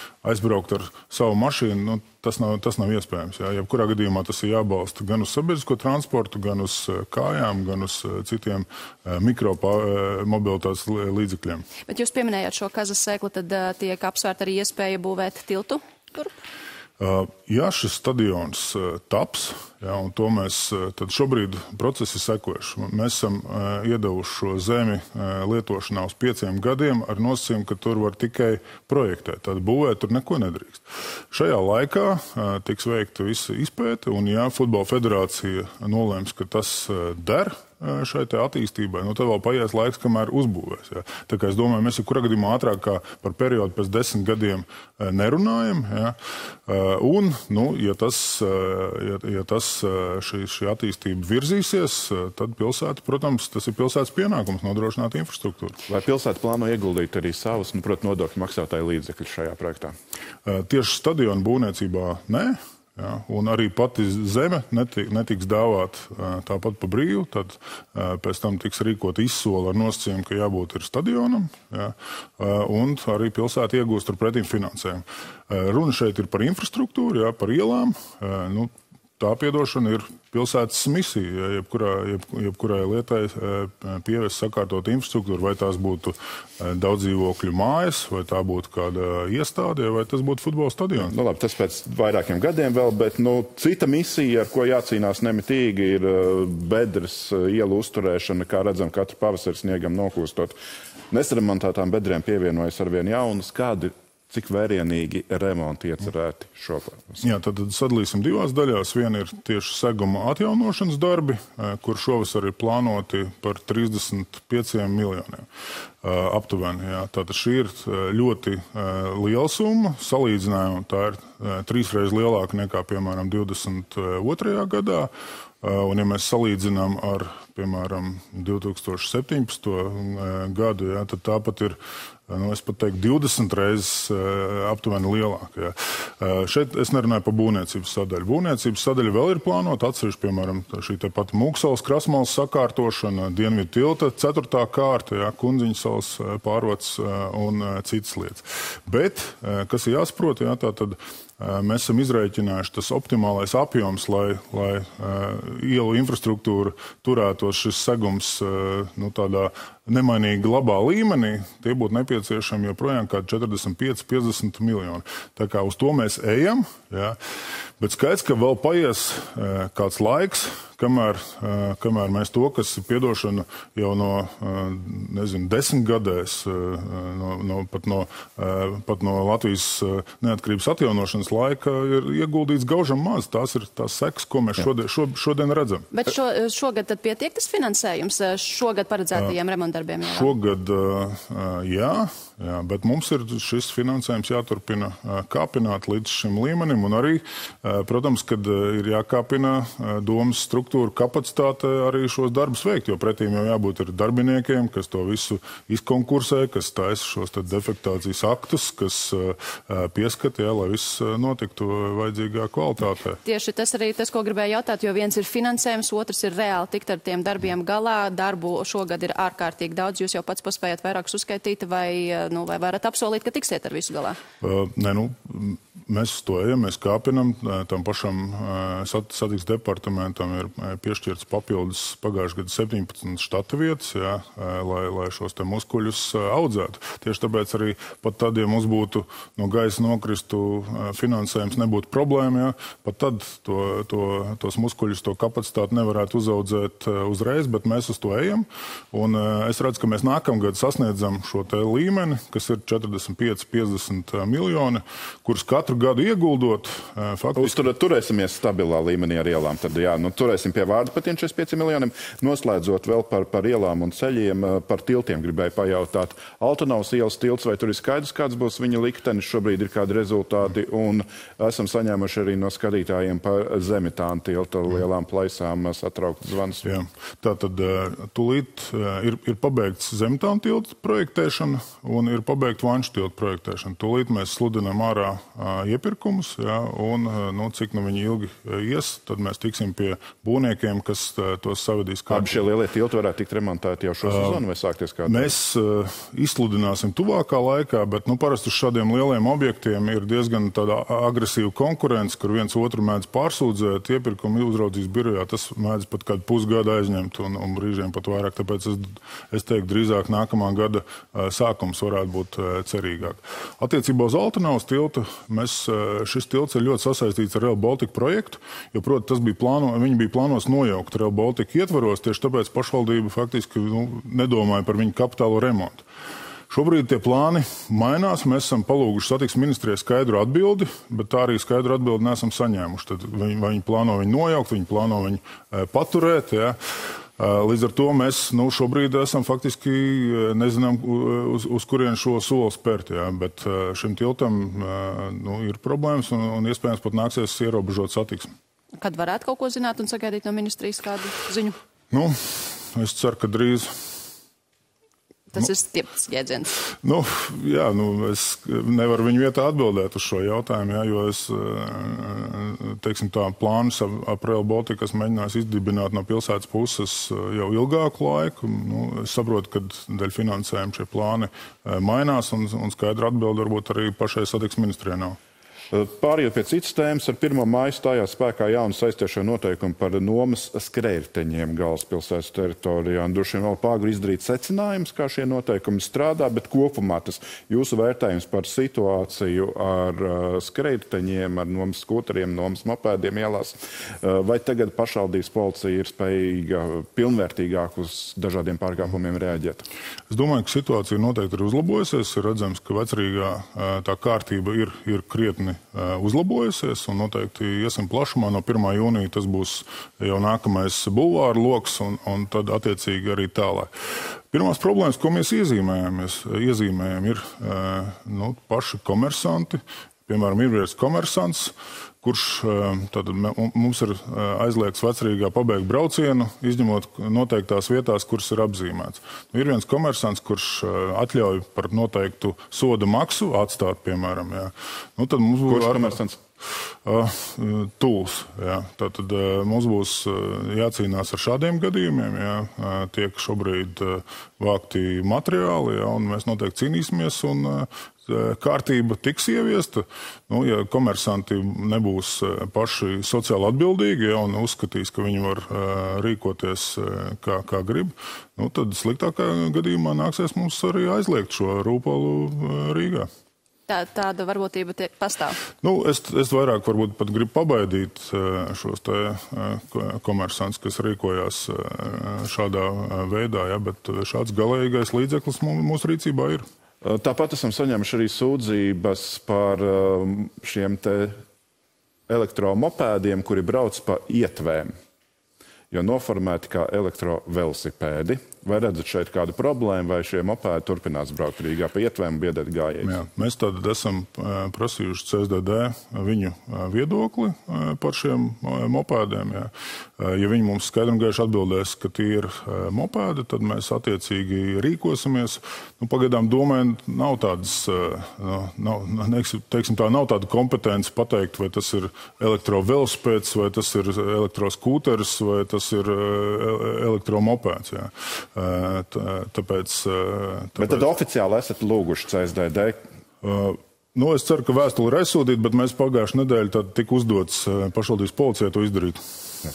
aizbraukt ar savu mašīnu, nu, tas, nav, tas nav iespējams. Jā. Jebkurā gadījumā tas ir jābalsta gan uz sabiedrisko transportu, gan uz kājām, gan uz citiem mikromobilitātes līdzekļiem. Bet jūs pieminējāt šo kazas sēklu, tad tiek apsvērta arī iespēja būvēt tiltu tur? Uh, ja šis stadions uh, taps, Ja, to mēs šobrīd procesi sekojuši. Mēs esam uh, iedevuši šo zemi uh, lietošanā uz pieciem gadiem ar nosacījumu, ka tur var tikai projektēt. Tad būvēt tur neko nedrīkst. Šajā laikā uh, tiks veikta visa izpēte, un ja Futbola federācija nolēms, ka tas uh, der, šai attīstībai. Nu, tad vēl paies laiks, kamēr uzbūvēs. Ja. Tā kā es domāju, mēs jebkurā gadījumā ātrāk par periodu pēc desmit gadiem nerunājam. Ja. Un, nu, ja tas, ja, ja tas šī, šī attīstība virzīsies, tad pilsēta, protams, tas ir pilsētas pienākums nodrošināt infrastruktūru. Vai pilsēta plāno ieguldīt arī savus, nu, protams, nodokļu maksātāju līdzekļus šajā projektā? Tieši stadionu būvniecībā nē. Ja, un arī pati zeme netik, netiks dāvāta tāpat pa brīvu. Tad pēc tam tiks rīkot izsoli ar nosacījumu, ka jābūt ir stadionam. Ja, un arī pilsēta iegūst turpretī finansējumu. Runa šeit ir par infrastruktūru, ja, par ielām. Nu, tā piedošana ir pilsētas misija. Ja, jebkurā, jeb, jebkurai lietai eh, pievērst sakārtot infrastruktūru, vai tās būtu eh, daudz dzīvokļu mājas, vai tā būtu kāda iestāde, vai tas būtu futbola stadions. Nu, labi, tas pēc vairākiem gadiem vēl, bet nu, cita misija, ar ko jācīnās nemitīgi, ir eh, bedres ielu uzturēšana, kā redzam, katru pavasaru sniegam nokūstot. Nesremontētām bedrēm pievienojas arvien jaunas. Kādi Cik vērienīgi remonti iecerēti šobrīd? Jā, tad, sadalīsim divās daļās. Viena ir tieši seguma atjaunošanas darbi, eh, kur šovasar ir plānoti par 35 miljoniem. Eh, aptuveni. Jā. Tātad šī ir eh, ļoti liela summa. Salīdzinājumā tā ir trīsreiz lielāka nekā, piemēram, 22. gadā. Un, ja mēs salīdzinām ar, piemēram, 2017. gadu, jā, tad tāpat ir nu, es pat teiktu, 20 reizes aptuveni lielāka. Ja. Šeit es nerunāju par būvniecības sadaļu. Būvniecības sadaļa vēl ir plānota atsevišķi, piemēram, šī pati Mūksels, Krasmals sakārtošana, Dienvidu tilta, 4. kārta, ja, Kundziņas salas pārvads un citas lietas. Bet, kas ir jāsaprot, ja, tā tad mēs esam izrēķinājuši tas optimālais apjoms, lai, lai ielu infrastruktūra turētos šis segums nu, tādā nemainīgi labā līmenī, tie būtu nepieciešami joprojām kaut kādi 45, 50 miljoni. Tā kā uz to mēs ejam, jā. bet skaidrs, ka vēl paies kāds laiks, kamēr, kamēr mēs to, kas ir piedošana jau no, nezinu, desmit gadēs, no, no, pat, no, pat no Latvijas neatkarības atjaunošanas laika, ir ieguldīts gaužam maz. Tās ir tās sekas, ko mēs šodien, šo, šodien redzam. Bet šo, šogad tad pietiek tas finansējums šogad paredzētajiem remontdarbiem? Jau? Šogad, jā, jā, bet mums ir šis finansējums jāturpina kāpināt līdz šim līmenim, un arī, protams, kad ir jākāpina domas struktūra kapacitāte arī šos darbus veikt. Jo pretīm jau jābūt ar darbiniekiem, kas to visu izkonkursē, kas taisa šos defektācijas aktus, kas pieskata, jā, lai viss notiktu vajadzīgā kvalitātē. Tieši tas arī tas, ko gribēju jautāt, jo viens ir finansējums, otrs ir reāli tikt ar tiem darbiem galā. Darbu šogad ir ārkārtīgi daudz. Jūs jau pats paspējat vairākus uzskaitīt, vai, nu, vai varat apsolīt, ka tiksiet ar visu galā? Uh, nē, nu, mēs to ejam, mēs kāpinam. Tam pašam satiksmes departamentam ir piešķirts papildus pagājušajā gadā 17 štata vietas, jā, lai, lai šos muskuļus audzētu. Tieši tāpēc arī pat tad, ja mums būtu no gaisa nokristu finansējums, nebūtu problēma. Jā, pat tad to, to, tos muskuļus, to kapacitāti nevarētu uzaudzēt uzreiz, bet mēs uz to ejam. Un es redzu, ka mēs nākamgad sasniedzam šo līmeni, kas ir 45, 50 miljoni, kurus katru gadu ieguldot. Faktiski... Uztur, turēsimies stabilā līmenī ar ielām. Tad, jā, nu, turēsim pie vārda par tiem 45 miljoniem. Noslēdzot vēl par, par ielām un ceļiem, par tiltiem gribēju pajautāt. Altanovas ielas tilts, vai tur ir skaidrs, kāds būs viņa liktenis, šobrīd ir kādi rezultāti, un esam saņēmuši arī no skatītājiem par Zemitānu tilta lielām plaisām satraukt zvans. Jā. Tā tad tūlīt eh, ir, ir pabeigts Zemitānu tilta projektēšana un ir pabeigta Vanšu tilta projektēšana. Tūlīt mēs sludinām ārā iepirkumus, jā, un nu, cik nu viņi ilgi ies, tad mēs tiksim pie būvniekiem, kas tos savadīs. Kādi šie lielie tilti varētu tikt remontēti jau šo sezonu vai sākties kādā? Mēs uh, izsludināsim tuvākā laikā, bet nu, parasti uz šādiem lieliem objektiem ir diezgan agresīva konkurence, kur viens otru mēdz pārsūdzēt iepirkumu uzraudzības birojā. Tas mēdz pat kādu pusgadu aizņemt un, un brīžiem pat vairāk. Tāpēc es, es teiktu, drīzāk nākamā gada sākums varētu būt cerīgāk. Attiecībā uz Altanavas tiltu mēs, šis tilts ir ļoti sasaistīts ar Real Baltica projektu, jo, protams, tas bija plāno, viņi bija plānos nojaukt Rail Baltica ietvaros, tieši tāpēc pašvaldība faktiski nu, nedomāja par viņu kapitālo remontu. Šobrīd tie plāni mainās. Mēs esam palūguši satiksmes ministrijai skaidru atbildi, bet tā arī skaidru atbildi nesam saņēmuši. Tad viņi, viņi plāno viņu nojaukt, viņi plāno viņu e, paturēt. Ja. E, līdz ar to mēs nu, šobrīd esam faktiski e, nezinām, uz, uz kurien šo soli spērt. Jā, bet šim tiltam nu, ir problēmas un, un iespējams pat nāksies ierobežot satiksmi. Kad varētu kaut ko zināt un sagaidīt no ministrijas kādu ziņu? Nu, es ceru, ka drīz. Tas nu, ir stiprs jēdziens. Nu, jā, nu, es nevaru viņu vietā atbildēt uz šo jautājumu, jā, jo es teiksim, tā, plānus ap Rail Baltica esmu mēģinājis izdibināt no pilsētas puses jau ilgāku laiku. Nu, es saprotu, ka dēļ finansējuma šie plāni mainās un, un skaidra atbilde varbūt arī pašai satiksmes ministrijai nav. Pārējot pie citas tēmas, ar 1. māju stājās spēkā jauna saistiešanās noteikumi par nomas skrējteņiem galvaspilsētas teritorijā. Droši vien vēl pāri izdarīt secinājumus, kā šie noteikumi strādā, bet kopumā tas jūsu vērtējums par situāciju ar uh, skrējteņiem, ar nomas skūteriem, nomas mopēdiem ielās. Uh, vai tagad pašvaldības policija ir spējīga pilnvērtīgāk uz dažādiem pārkāpumiem reaģēt? Es domāju, ka situācija noteikti ir uzlabojusies. Ir redzams, ka vecrīgā tā kārtība ir, ir krietni uzlabojusies, un noteikti iesim plašumā. No 1. jūnija tas būs jau nākamais bulvāra lokus, un, un tad attiecīgi arī tālāk. Pirmās problēmas, ko mēs iezīmējam, iezīmējam ir nu, paši komersanti. Piemēram, ir viens komersants, kurš tad, mums ir aizliegts vecrīgā pabeigt braucienu, izņemot noteiktās vietās, kuras ir apzīmēts. Nu, ir viens komersants, kurš atļauj par noteiktu soda maksu atstāt, piemēram. Jā. Nu, tad mums būs komersants. Uh, tūls. Jā. Tātad mums būs jācīnās ar šādiem gadījumiem. Jā. Tiek šobrīd vākti materiāli, jā, un mēs noteikti cīnīsimies. Un, kārtība tiks ieviesta. Nu, ja komersanti nebūs paši sociāli atbildīgi ja, un uzskatīs, ka viņi var rīkoties kā, kā grib, nu, tad sliktākā gadījumā nāksies mums arī aizliegt šo rūpalu Rīgā tā, tāda varbūtība tiek pastāv? Nu, es, es vairāk varbūt pat gribu pabaidīt eh, šos te eh, komersants, kas rīkojās eh, šādā veidā, ja, bet šāds galīgais līdzeklis mūsu rīcībā ir. Tāpat esam saņēmuši arī sūdzības par šiem te elektromopēdiem, kuri brauc pa ietvēm, jo noformēti kā elektrovelosipēdi. Vai redzat šeit kādu problēmu, vai šie mopēdi turpinās braukt Rīgā pa ietvēm un biedēt gājējus? Mēs tad esam prasījuši CSDD viņu viedokli par šiem mopēdiem. Jā. Ja viņi mums skaidri un gaiši atbildēs, ka tie ir mopēdi, tad mēs attiecīgi rīkosimies. Nu, pagaidām domē nav tādas, nav, neksim, teiksim tā, nav tāda kompetence pateikt, vai tas ir elektrovelospēds, vai tas ir elektroskūters, vai tas ir elektromopēds. Jā. Tāpēc, tāpēc... Bet tad oficiāli esat lūguši CSDD? Nu, es ceru, ka vēstule ir aizsūtīta, bet mēs pagājušajā nedēļā tika uzdots pašvaldības policijai to izdarīt.